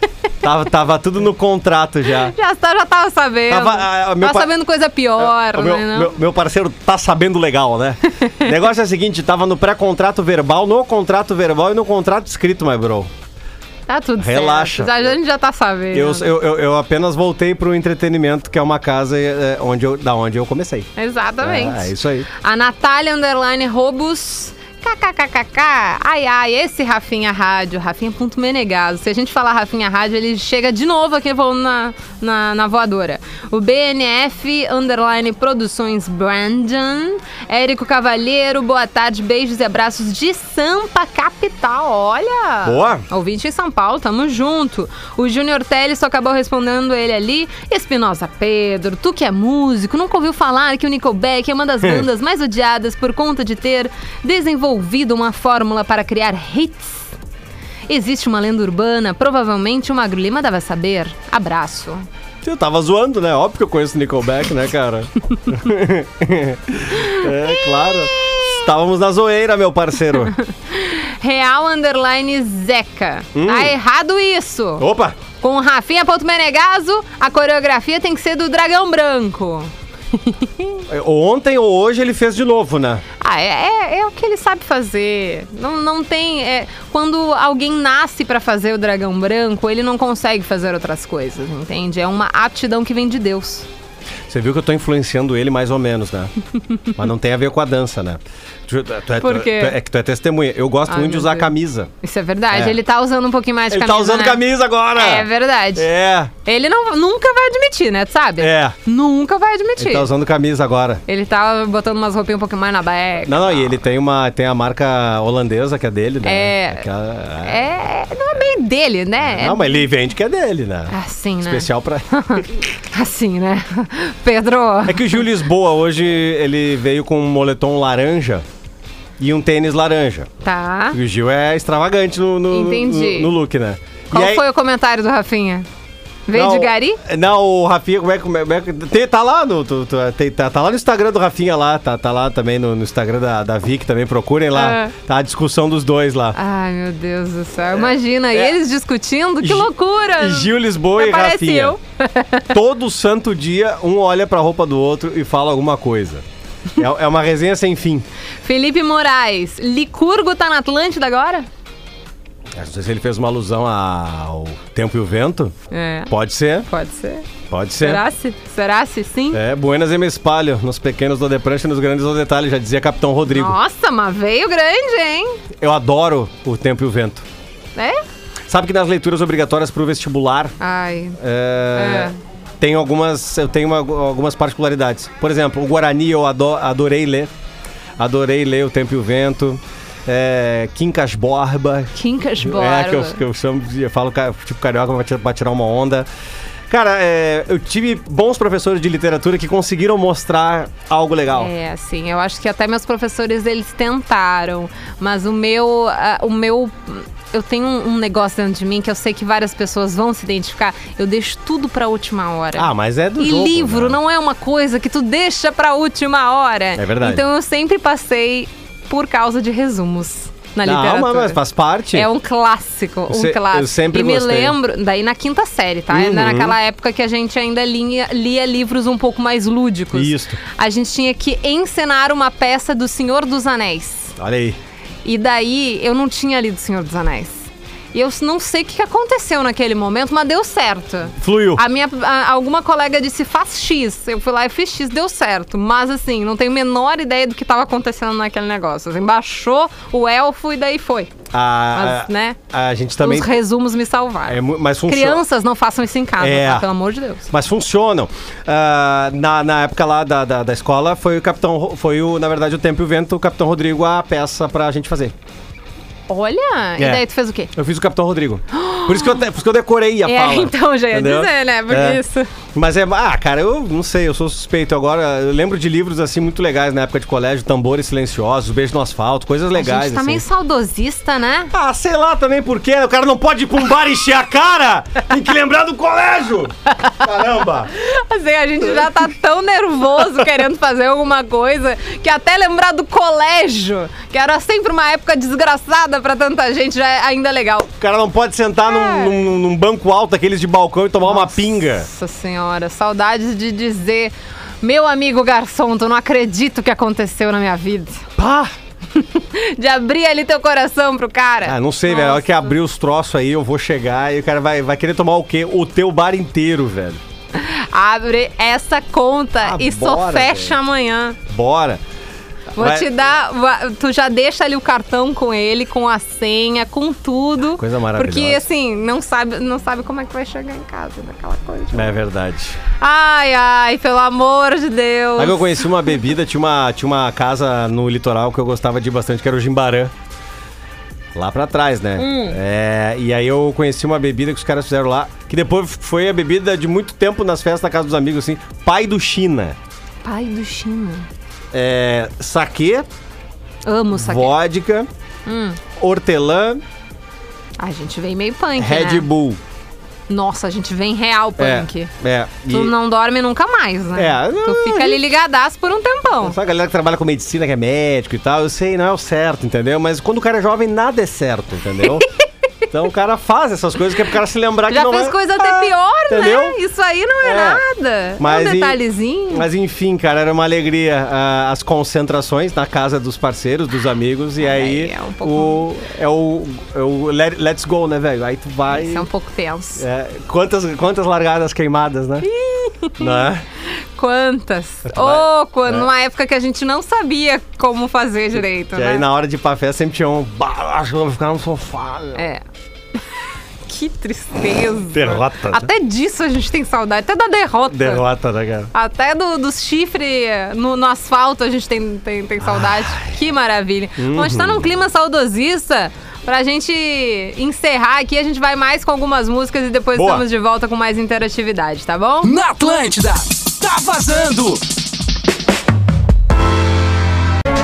tava, tava tudo no contrato já. Já, tá- já tava sabendo. Tava, Tava, ah, meu pa- sabendo coisa pior, O meu, né? Não? meu- meu parceiro tá sabendo legal, né? o negócio é o seguinte, tava no pré-contrato verbal, no contrato verbal e no contrato escrito, my bro. Tá tudo Relaxa. certo. Já- A gente já tá sabendo. Eu, eu, eu, eu apenas voltei pro entretenimento, que é uma casa eh, onde eu, da onde eu comecei. Exatamente. É, é isso aí. A Natália Underline Robos. KKKKK. Ai, ai, esse Rafinha Rádio, Rafinha.menegaso. Se a gente falar Rafinha Rádio, ele chega de novo aqui falando na, na, na voadora. O BNF Underline Produções Brandon. Érico Cavalheiro, boa tarde, beijos e abraços de Sampa, capital. Olha! Boa. Ouvinte em São Paulo, tamo junto. O Júnior Teles só acabou respondendo ele ali. Espinosa Pedro, tu que é músico, nunca ouviu falar que o Nickelback é uma das bandas mais odiadas por conta de ter desenvolvido uma fórmula para criar hits? Existe uma lenda urbana, provavelmente o Magro Lima dava saber. Abraço. Eu tava zoando, né? Óbvio que eu conheço o Nickelback, né, cara? é, claro. Estávamos na zoeira, meu parceiro. Real Underline Zeca. Tá errado isso. Opa! Com Rafinha.menegaso, a coreografia tem que ser do Dragão Branco. Ontem ou hoje ele fez de novo, né? Ah, é, é- é o que ele sabe fazer. Não, não tem. é, quando alguém nasce pra fazer o dragão branco, ele não consegue fazer outras coisas, entende? É uma aptidão que vem de Deus. Você viu que eu tô influenciando ele mais ou menos, né? Mas não tem a ver com a dança, né? Tu- tu- tu é- Por quê? tu é- é que tu é testemunha. Eu gosto Ai, muito de meu usar Deus. camisa. Isso é verdade. É. Ele tá usando um pouquinho mais de Ele camisa. tá usando né? camisa agora! É verdade. É, Ele não, nunca vai admitir, né? Tu sabe? É. Nunca vai admitir. ele tá usando camisa agora. Ele tá botando umas roupinhas um pouquinho mais na beca. Não, não, e ele tem uma tem a marca holandesa que é dele, né? É. Aquela- É, não é bem dele, né? Não, mas ele vende que é dele, né? Assim, né? Especial pra. Assim, né? Pedro. É que o Gil Lisboa hoje ele veio com um moletom laranja e um tênis laranja. Tá. E o Gil é extravagante no, no, Entendi. no- no look, né? Qual E aí- foi o comentário do Rafinha? Veio de Não, Gari? Não, o Rafinha, como é, que- como é, como é que- tem- tá lá no. tu- tu- tem- tá, tá lá no Instagram do Rafinha lá, tá, tá lá também no, no Instagram da, da Vic, também procurem lá. Ah. Tá a discussão dos dois lá. Ai, meu Deus do céu. Imagina, É. eles discutindo? Que Gi- loucura! Gil Lisboa Até e Ah. parece Rafinha. eu. Todo santo dia, um olha pra roupa do outro e fala alguma coisa. É, é uma resenha sem fim. Felipe Moraes, Licurgo tá na Atlântida agora? Não sei se ele fez uma alusão ao Tempo e o Vento. É. Pode ser, Pode ser. pode ser. Será se? Será se sim? É, Buenas e me espalho, nos pequenos do prancha e nos grandes do detalhe, já dizia Capitão Rodrigo. Nossa, mas veio grande, hein? Eu adoro o Tempo e o Vento. É? Sabe que nas leituras obrigatórias pro vestibular, Ai. é, É. tem algumas, eu tenho uma- algumas particularidades. Por exemplo, o Guarani eu ado- adorei ler. Adorei ler O Tempo e o Vento. É, Quincas Borba. Quincas É, Borba. que eu, que eu chamo, de- eu falo ca- tipo carioca pra tirar, pra tirar uma onda. Cara, é, eu tive bons professores de literatura que conseguiram mostrar algo legal. É, assim, eu acho que até meus professores, eles tentaram, mas o meu, ah, o meu, eu tenho um, um negócio dentro de mim que eu sei que várias pessoas vão se identificar, eu deixo tudo pra última hora. Ah, mas é do e jogo, livro né? não é uma coisa que tu deixa pra última hora. É verdade. Então eu sempre passei por causa de resumos na Não, é literatura. mas- mas faz parte. É um clássico, um se- eu clássico. sempre e me gostei. lembro, daí na quinta série, tá? Ainda Uhum. naquela época que a gente ainda linha- lia livros um pouco mais lúdicos. Isto. A gente tinha que encenar uma peça do Senhor dos Anéis. Olha aí. E daí eu não tinha lido Senhor dos Anéis. E eu não sei o que que aconteceu naquele momento, mas deu certo. Fluiu. A minha, a- alguma colega disse, faz X. Eu fui lá e fiz X, deu certo. Mas assim, não tenho a menor ideia do que estava acontecendo naquele negócio. Assim, baixou o elfo e daí foi. A, Mas, né? a gente também. Os resumos me salvaram. É, mu- mas funciona. Crianças não façam isso em casa, É. tá? Pelo amor de Deus. Mas funcionam. Ah, na, na época lá da, da, da escola, foi o Capitão. Ro- Foi, o, na verdade, o Tempo e o Vento, o Capitão Rodrigo, a peça pra gente fazer. Olha! E É. daí tu fez o quê? Eu fiz o Capitão Rodrigo. Por isso que eu, te- por isso que eu decorei a É, fala. então, já ia dizer, né? Por isso. Mas é... Ah, cara, eu não sei, eu sou suspeito agora. Eu lembro de livros, assim, muito legais na época de colégio. Tambores Silenciosos, Beijo no Asfalto, coisas legais, a gente tá assim. meio saudosista, né? Ah, sei lá também por quê. O cara não pode ir pra um bar e encher a cara. Tem que lembrar do colégio. Caramba. Assim, a gente já tá tão nervoso querendo fazer alguma coisa que até lembrar do colégio, que era sempre uma época desgraçada pra tanta gente, já é ainda legal. O cara não pode sentar num, num- num banco alto, aqueles de balcão, e tomar uma pinga. Nossa senhora, saudades de dizer. Meu amigo garçom, tu não acredito o que aconteceu na minha vida. Pá! De abrir ali teu coração pro cara. Ah, não sei, velho. A hora que abrir os troços aí, eu vou chegar e o cara vai, vai querer tomar o quê? O teu bar inteiro, velho. Abre essa conta Ah, e só bora, fecha velho. amanhã. Bora. Vou Vai- te dar. va- Tu já deixa ali o cartão com ele, com a senha, com tudo. Ah, Coisa maravilhosa. Porque assim, não sabe, não sabe como é que vai chegar em casa daquela coisa. É verdade. Ai, ai, pelo amor de Deus. Aí eu conheci uma bebida, tinha uma, tinha uma casa no litoral que eu gostava de ir bastante, que era o Jimbarã. Lá pra trás, né? É, e aí eu conheci uma bebida que os caras fizeram lá, que depois foi a bebida de muito tempo nas festas na casa dos amigos, assim, pai do China. Pai do China. É, saquê, Amo saque. vodka, Hum. hortelã, A gente vem meio punk, Red né? Bull. Nossa, a gente vem real É, punk. é. E Tu não dorme nunca mais, né? É, tu não, fica ali ligadaço por um tempão. Só a galera que trabalha com medicina, que é médico e tal, eu sei, não é o certo, entendeu? Mas quando o cara é jovem, nada é certo, entendeu? Então o cara faz essas coisas que é pro cara se lembrar que Já não fez é- coisa até Ah, pior, né? entendeu? Isso aí não é, É. nada. Mas é um e- detalhezinho. Mas enfim, cara, era uma alegria ah, as concentrações na casa dos parceiros, dos amigos, e aí aí, é é um o, pouco- é o, é o let- let's go, né, velho? Aí tu vai. Isso é um pouco tenso. é, quantas, quantas largadas queimadas, né? né? Quantas? vai- né? Ô, quando, numa época que a gente não sabia como fazer direito, E né? aí na hora de ir pra festa sempre tinha um. "Bah, Acho que eu vou ficar no sofá. meu." É. que tristeza. Derrota, né? Até disso a gente tem saudade, até da derrota. Derrota, né, cara? Até do, dos chifres no, no asfalto a gente tem, tem, tem saudade. Que maravilha. Bom, a gente tá num clima saudosista. Pra gente encerrar aqui, a gente vai mais com algumas músicas e depois Boa. estamos de volta com mais interatividade, tá bom? Na Atlântida, tá vazando!